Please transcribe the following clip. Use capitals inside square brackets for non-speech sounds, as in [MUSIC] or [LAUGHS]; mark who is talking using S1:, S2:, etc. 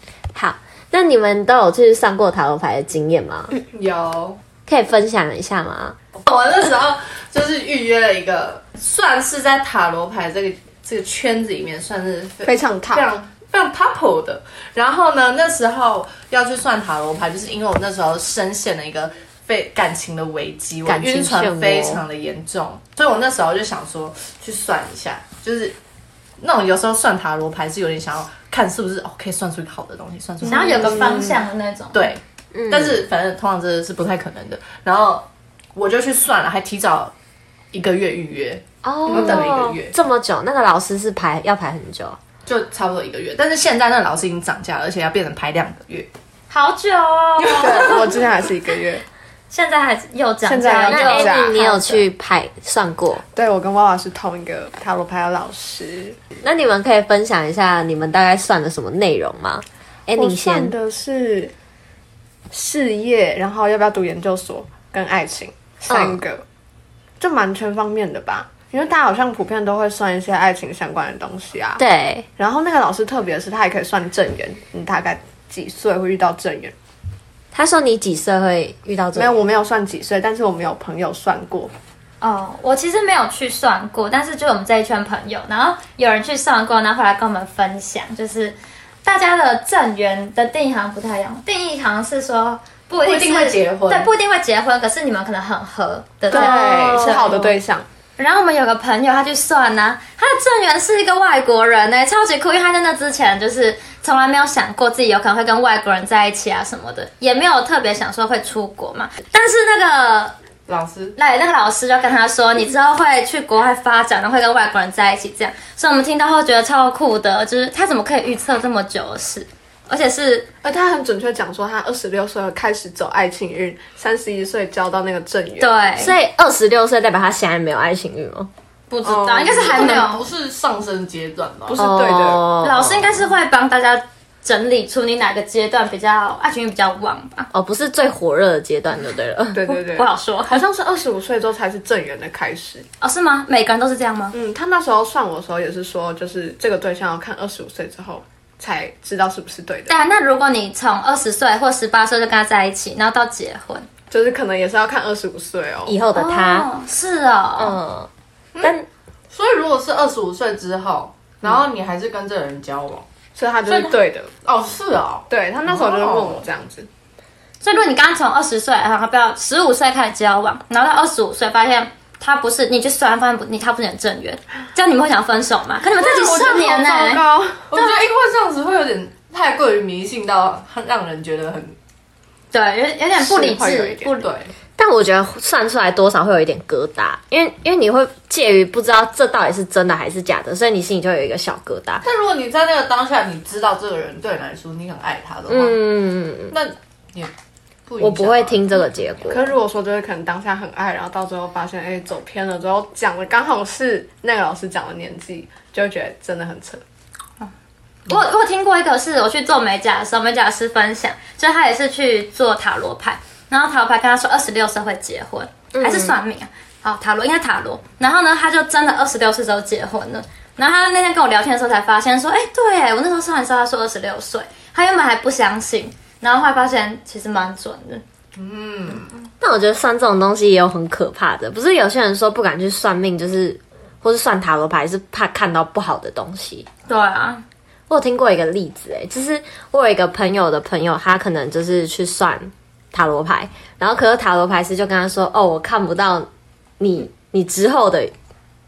S1: 好，那你们都有去算过塔罗牌的经验吗？
S2: 嗯有。
S1: 可以分享一下吗？
S2: 我那时候就是预约了一个，算是在塔罗牌这个这个圈子里面算是非
S3: 非常
S2: 非
S4: 啊
S3: top，
S2: 常非常 top 的。然后呢，那时候要去算塔罗牌，就是因为我那时候深陷了一个非感情的危机，我
S1: 感情
S2: 晕
S1: 漩
S2: 船
S1: 涡
S2: 非常的严重，所以我那时候就想说去算一下，就是那种有时候算塔罗牌是有点想要看是不是哦可以算出一个好的东西，算出
S4: 然后有个方向的那种。
S2: 对，
S1: 嗯
S2: 但是反正通常这是不太可能的。然后我就去算了，还提早一个月预约，
S1: 哦，
S2: 我等了一个月
S1: 这么久，那个老师是排要排很久，
S2: 就差不多一个月。但是现在那老师已经涨价了，而且要变成排两个月。
S4: 好久哦，
S3: [LAUGHS] 对我之前还是一个月，
S4: 现在还是又涨
S3: 现在
S4: 价
S3: 还
S1: 那
S3: 有
S4: 又
S2: 啊
S3: 涨
S1: Andy，
S3: 对
S1: 你有去排算过？
S3: 对我跟娃娃是同一个塔罗牌的老师。
S1: 那你们可以分享一下你们大概算了什么内容吗？哎，
S3: 我
S1: 你
S3: 算
S1: 先，
S3: 的是事业，然后要不要读研究所跟爱
S1: 嗯
S3: 情三个，就蛮全方面的吧。因为大家好像普遍都会算一些爱情相关的东西啊。
S1: 对，
S3: 然后那个老师特别是他也可以算正缘，你大概几岁会遇到正缘？
S1: 他说你几岁会遇到这
S3: 没
S1: 个？
S3: 有，我没有算几岁，但是我们有朋友算过，
S4: 哦，我其实没有去算过，但是就我们这一圈朋友，然后有人去算过，然后后来跟我们分享，就是大家的正缘的定义好像不太一样，定义好像是说不
S2: 不一定会
S4: 是
S2: 结婚
S4: 对，不一定会结婚，可是你们可能很合的这
S3: 对，
S4: 种。
S1: 哦
S3: 是好的对象。
S4: 然后我们有个朋友，他去算呢、他的正缘是一个外国人呢、超级酷，因为他在那之前就是从来没有想过自己有可能会跟外国人在一起啊什么的，也没有特别想说会出国嘛。但是那个
S2: 老师，
S4: 来那个老师就跟他说，你之后会去国外发展，然后会跟外国人在一起这样，所以我们听到后觉得超酷的，就是他怎么可以预测这么久的事，而且是
S3: 而他很准确讲说，他二十六岁开始走爱情运，三十一岁交到那个正缘。
S4: 对，
S1: 所以二十六岁代表他现在没有爱情运哦。
S4: 不知
S3: 哦
S4: 道应该是还没有
S2: 不是上升阶段吧？不
S3: 是对的
S1: 哦
S4: 老师应该是会帮大家整理出你哪个阶段比较爱情运比较旺吧。
S1: 哦，不是最火热的阶段就对了。
S3: 对对对，
S4: 不好说，
S3: 好像是二十五岁之后才是正缘的开始。
S4: 哦，是吗？每个人都是这样吗？
S3: 嗯，他那时候算我的时候也是说，就是这个对象要看二十五岁之后才知道是不是对的
S4: 对，啊，那如果你从二十岁或十八岁就跟他在一起，然后到结婚，
S3: 就是可能也是要看二十五岁哦。
S1: 以后的他，
S4: 哦、是哦，
S1: 嗯，但
S2: 所以如果是二十五岁之后，然后你还是跟这个人交往，
S3: 所以他就是对的。
S2: 哦，是哦，
S3: 对他那时候就是问我这样子，
S4: 所以如果你刚刚从二十岁，然后不要十五岁开始交往，然后到二十五岁发现他不是，你去算发现不，你他不是你的正缘，这样你们会想分手吗？可你们在一起十年呢、
S3: 好糟糕。
S2: 我觉得因为这样子会有点太过于迷信到让人觉得很
S4: 对，有有点不理
S3: 是会有
S4: 智，
S3: 一点
S4: 不理
S2: 对。
S1: 但我觉得算出来多少会有一点疙瘩，因为因为你会介于不知道这到底是真的还是假的，所以你心里就有一个小疙瘩。
S2: 但如果你在那个当下，你知道这个人对你来说你很爱他的话，
S1: 嗯，
S2: 那你不影响啊
S1: 我不会听这个结果。
S3: 可是如果说就是可能当下很爱，然后到最后发现哎、走偏了之后讲的刚好是那个老师讲的年纪，就会觉得真的很扯。
S4: 我我有听过一个是我去做美甲的时候，美甲师分享，就是他也是去做塔罗牌，然后塔罗牌跟他说二十六岁会结婚，还是算命啊？好，塔罗应该塔罗。然后呢，他就真的二十六岁时候结婚了。然后他那天跟我聊天的时候才发现说，哎、对耶，我那时候算的时候他说二十六岁，他原本还不相信，然后后来发现其实蛮准的。
S1: 但我觉得算这种东西也有很可怕的，不是有些人说不敢去算命，就是或是算塔罗牌，是怕看到不好的东西。
S4: 对啊，
S1: 我有听过一个例子、欸，就是我有一个朋友的朋友，他可能就是去算塔罗牌，然后可是塔罗牌师就跟他说：“哦，我看不到你你之后的